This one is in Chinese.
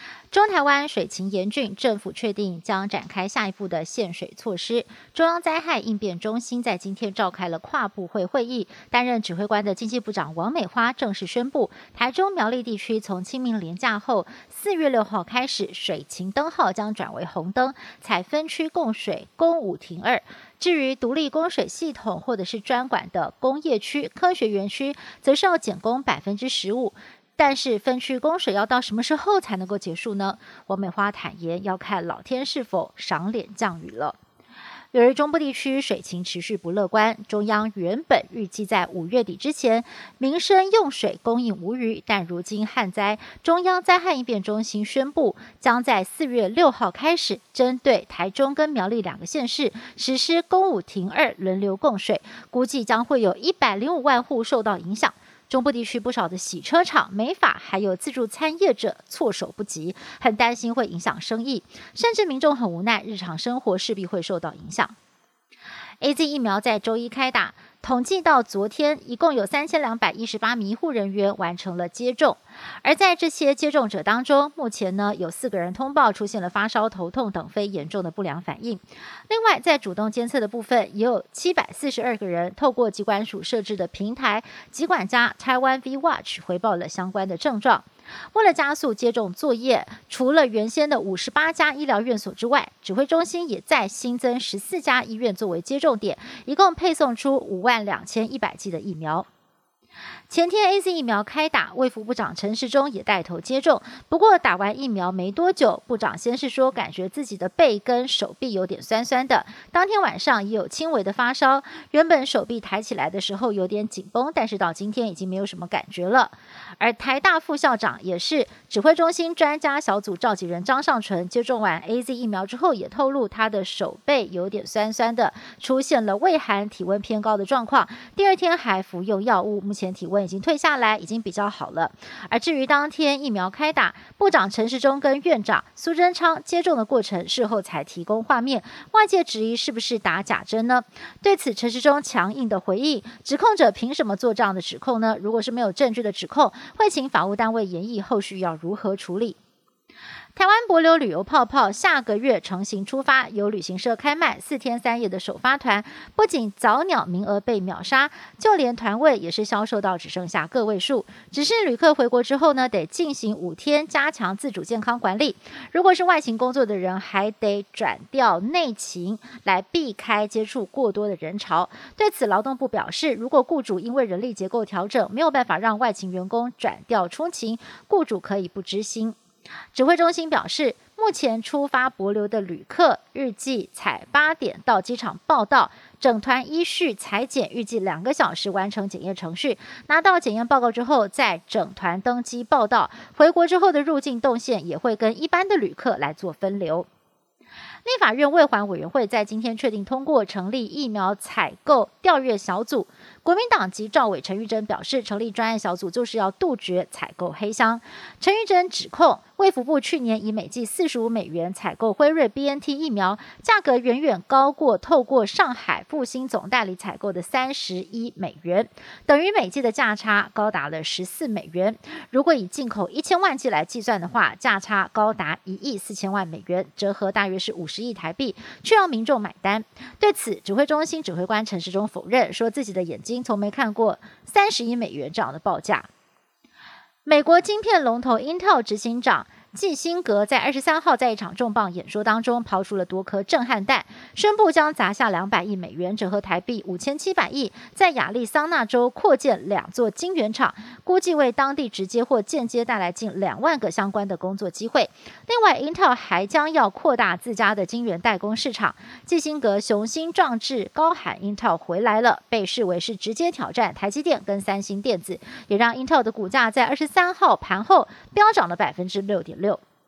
中台湾水情严峻，政府确定将展开下一步的限水措施。中央灾害应变中心在今天召开了跨部会会议，担任指挥官的经济部长王美花正式宣布，台中苗栗地区从清明连假后四月六号开始，水情灯号将转为红灯，采分区供水，供五停二。至于独立供水系统或者是专管的工业区、科学园区，则是要减工百分之十五。但是分区供水要到什么时候才能够结束呢？王美花坦言，要看老天是否赏脸降雨了。由于中部地区水情持续不乐观，中央原本预计在五月底之前民生用水供应无虞，但如今旱灾，中央灾害应变中心宣布，将在四月六号开始，针对台中跟苗栗两个县市实施公五停二轮流供水，估计将会有一百零五万户受到影响。中部地区不少的洗车厂、美发还有自助餐业者措手不及，很担心会影响生意，甚至民众很无奈，日常生活势必会受到影响。A Z 疫苗在周一开打，统计到昨天，一共有三千两百一十八名医护人员完成了接种。而在这些接种者当中，目前呢有四个人通报出现了发烧、头痛等非严重的不良反应。另外，在主动监测的部分，也有七百四十二个人透过疾管署设置的平台“疾管家 Taiwan V Watch” 回报了相关的症状。为了加速接种作业，除了原先的五十八家医疗院所之外，指挥中心也在新增十四家医院作为接种点，一共配送出五万两千一百剂的疫苗。前天 A Z 疫苗开打，卫福部长陈时中也带头接种。不过打完疫苗没多久，部长先是说感觉自己的背跟手臂有点酸酸的，当天晚上也有轻微的发烧。原本手臂抬起来的时候有点紧绷，但是到今天已经没有什么感觉了。而台大副校长也是指挥中心专家小组召集人张尚纯，接种完 A Z 疫苗之后也透露他的手背有点酸酸的，出现了畏寒、体温偏高的状况。第二天还服用药物，目前体温。已经退下来，已经比较好了。而至于当天疫苗开打，部长陈时中跟院长苏贞昌接种的过程，事后才提供画面，外界质疑是不是打假针呢？对此，陈时中强硬的回应：指控者凭什么做这样的指控呢？如果是没有证据的指控，会请法务单位研议后续要如何处理。台湾博流旅游泡泡下个月成行出发，由旅行社开卖四天三夜的首发团，不仅早鸟名额被秒杀，就连团位也是销售到只剩下个位数。只是旅客回国之后呢，得进行五天加强自主健康管理。如果是外勤工作的人，还得转调内勤来避开接触过多的人潮。对此，劳动部表示，如果雇主因为人力结构调整没有办法让外勤员工转调出勤，雇主可以不知心。指挥中心表示，目前出发博流的旅客预计采八点到机场报到，整团依序裁剪，预计两个小时完成检验程序。拿到检验报告之后，再整团登机报到。回国之后的入境动线也会跟一般的旅客来做分流。立法院卫环委员会在今天确定通过成立疫苗采购调阅小组。国民党籍赵伟、陈玉珍表示，成立专案小组就是要杜绝采购黑箱。陈玉珍指控，卫福部去年以每剂四十五美元采购辉瑞 BNT 疫苗，价格远远高过透过上海复兴总代理采购的三十一美元，等于每剂的价差高达了十四美元。如果以进口一千万剂来计算的话，价差高达一亿四千万美元，折合大约是五十十亿台币，却让民众买单。对此，指挥中心指挥官陈时中否认，说自己的眼睛。从没看过三十亿美元这样的报价。美国晶片龙头 Intel 执行长。季辛格在二十三号在一场重磅演说当中抛出了多颗震撼弹，宣布将砸下两百亿美元，折合台币五千七百亿，在亚利桑那州扩建两座晶圆厂，估计为当地直接或间接带来近两万个相关的工作机会。另外，Intel 还将要扩大自家的晶圆代工市场。季辛格雄心壮志，高喊 Intel 回来了，被视为是直接挑战台积电跟三星电子，也让 Intel 的股价在二十三号盘后飙涨了百分之六点六。六